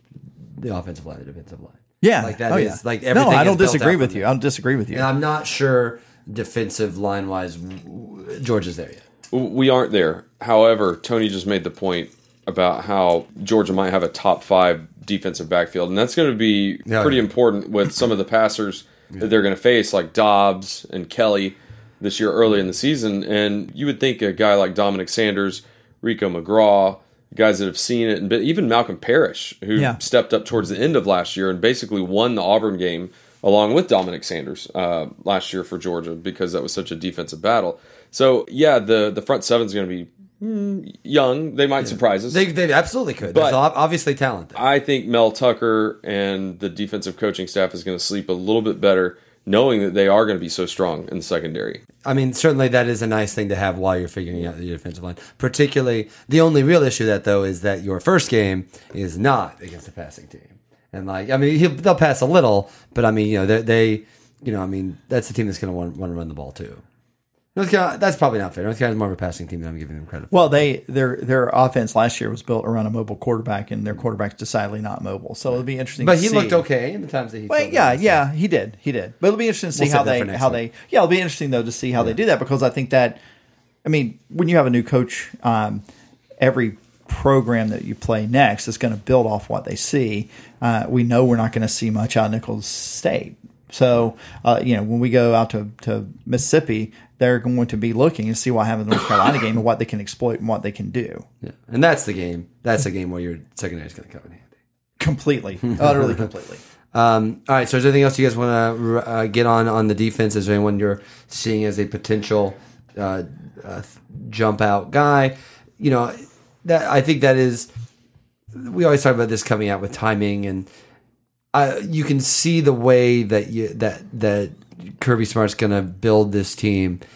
the offensive line, the defensive line. Yeah, like that oh, is yeah. like everything. No, I don't disagree with you. I don't disagree with you. And I'm not sure defensive line wise, Georgia's there yet. We aren't there. However, Tony just made the point about how Georgia might have a top five defensive backfield, and that's going to be yeah, pretty yeah. important with some of the passers yeah. that they're going to face, like Dobbs and Kelly this year early in the season. And you would think a guy like Dominick Sanders, Rico McGraw, guys that have seen it, and even Malkom Parrish, who stepped up towards the end of last year and basically won the Auburn game along with Dominick Sanders uh, last year for Georgia because that was such a defensive battle. So yeah, the the front seven is going to be Mm, young. They might surprise us. They, they absolutely could. But There's obviously talent. There. I think Mel Tucker and the defensive coaching staff is going to sleep a little bit better, knowing that they are going to be so strong in the secondary. I mean, certainly that is a nice thing to have while you're figuring out the defensive line. Particularly, the only real issue that though is that your first game is not against a passing team, and like I mean, they'll pass a little, but I mean, you know, they, they you know, I mean, that's the team that's going to want, want to run the ball too. North Carolina, that's probably not fair. North Carolina's more of a passing team than I'm giving them credit for. Well, they their their offense last year was built around a mobile quarterback, and their quarterback's decidedly not mobile. So it'll be interesting. But he see. looked okay in the times that he. Well, yeah, yeah, he did, he did. But it'll be interesting to see We'll how they how week. they yeah, it'll be interesting though to see how they do that because I think that I mean when you have a new coach, um, every program that you play next is going to build off what they see. Uh, we know we're not going to see much out of Nicholls State. So, uh, you know, when we go out to, to Mississippi, they're going to be looking and see what happened in the North Carolina game and what they can exploit and what they can do. Yeah. And that's the game. That's the game where your secondary is going to come in handy. Completely, utterly, completely. Um, all right. So, is there anything else you guys want to uh, get on on the defense? Is there anyone you're seeing as a potential uh, uh, jump out guy? You know, that I think that is. We always talk about this coming out with timing, and I, you can see the way that you that that Kirby Smart's going to build this team.